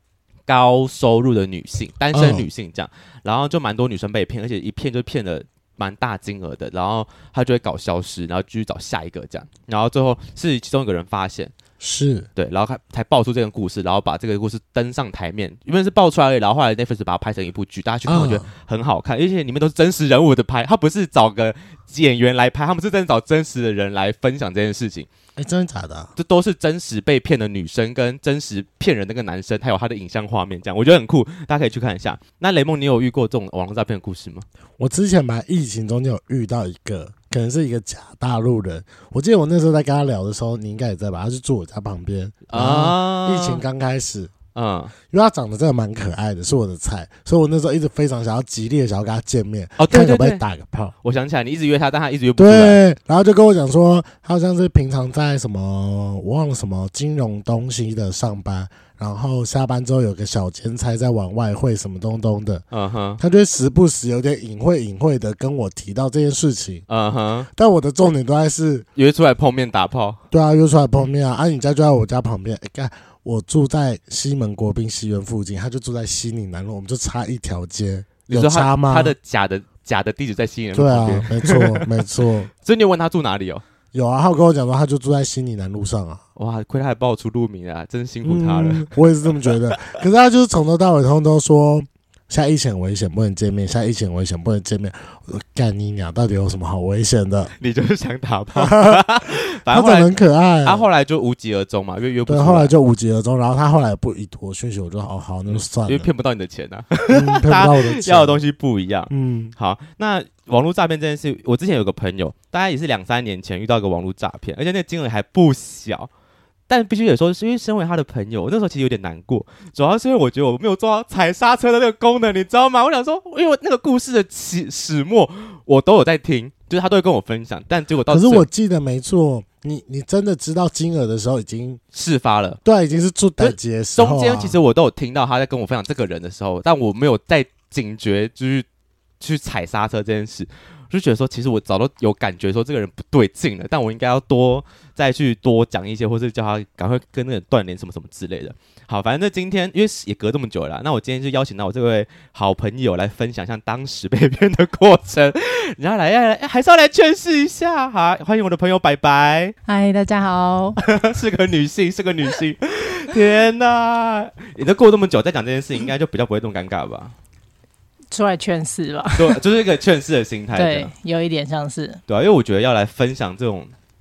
高收入的女性，单身嗯女性这样。然后就蛮多女生被骗，而且一骗就骗了蛮大金额的。然后他就会搞消失，然后继续找下一个这样。然后最后是其中一个人发现，是对，然后他才爆出这个故事，然后把这个故事登上台面，因为是爆出来而已。然后后来 Netflix 把它拍成一部剧，大家去看，我觉得嗯很好看，而且里面都是真实人物的拍，他不是找个演员来拍，他们是真的找真实的人来分享这件事情。哎，真的假的啊？这都是真实被骗的女生跟真实骗人那个男生，还有他的影像画面，这样我觉得很酷，大家可以去看一下。那雷梦，你有遇过这种网络诈骗的故事吗？我之前吧，疫情中间有遇到一个，可能是一个假大陆人。我记得我那时候在跟他聊的时候，你应该也在吧？他就住我家旁边啊。啊，疫情，刚开始，嗯，因为他长得真的蛮可爱的，是我的菜，所以我那时候一直非常想要极力的想要跟他见面，哦，对看可对不可以对，打个炮。我想起来，你一直约他，但他一直约不出来。对，然后就跟我讲说，他好像是平常在什么我忘了什么金融东西的上班，然后下班之后有个小兼差在玩外汇什么东东的，嗯哼，他就会时不时有点隐晦隐晦的跟我提到这件事情，嗯哼，但我的重点都在是，约出来碰面打炮，对啊，约出来碰面啊，啊，你家就在我家旁边，哎干。我住在西门国宾西园附近，他就住在西宁南路，我们就差一条街，你有说差他吗？他的假的假的地址在吸引人对啊旁边，，没 错没错，所以你有问他住哪里哦？有啊，他有跟我讲说他就住在西宁南路上啊，哇，亏他还报出路名啊，真辛苦他了。嗯我也是这么觉得。可是他就是从头到尾，通通都说现在疫情很危险，不能见面；现在疫情很危险，不能见面。我说干你娘，到底有什么好危险的？你就是想打炮，反 他长正后得来很可爱、他后来就无疾而终嘛，因为约不出对，后来就无疾而终。然后他后来也不已读我讯息，我就哦好，那就算因为了，骗不到你的钱啊。嗯骗不到我的钱要的东西不一样。嗯好，那网络诈骗这件事，我之前有个朋友，大概也是两三年前遇到一个网络诈骗，而且那个金额还不小。但必须也说，是因为身为他的朋友，我那时候其实有点难过，主要是因为我觉得我没有做到踩刹车的那个功能，你知道吗？我想说，因为我那个故事的起始末我都有在听，就是他都会跟我分享，但结果到可是最我记得没错，你你真的知道金额的时候，已经事发了。对啊、已经是住等级的时候啊、中间其实我都有听到他在跟我分享这个人的时候，但我没有在警觉，就是去踩刹车这件事，我就觉得说，其实我早都有感觉说这个人不对劲了，但我应该要多再去多讲一些，或是叫他赶快跟那个人断联什么什么之类的。好，反正那今天因为也隔这么久了啦，那我今天就邀请到我这位好朋友来分享一下当时被骗的过程，然后来要来还是要来劝示一下，好，欢迎我的朋友白白。嗨，大家 好。是个女性，是个女性。 天哪！你都过这么久再讲这件事，应该就比较不会这么尴尬吧？ 出来劝世吧，对，就是一个劝世的心态，这对样，有一点像是，对啊，因为我觉得要来分享这种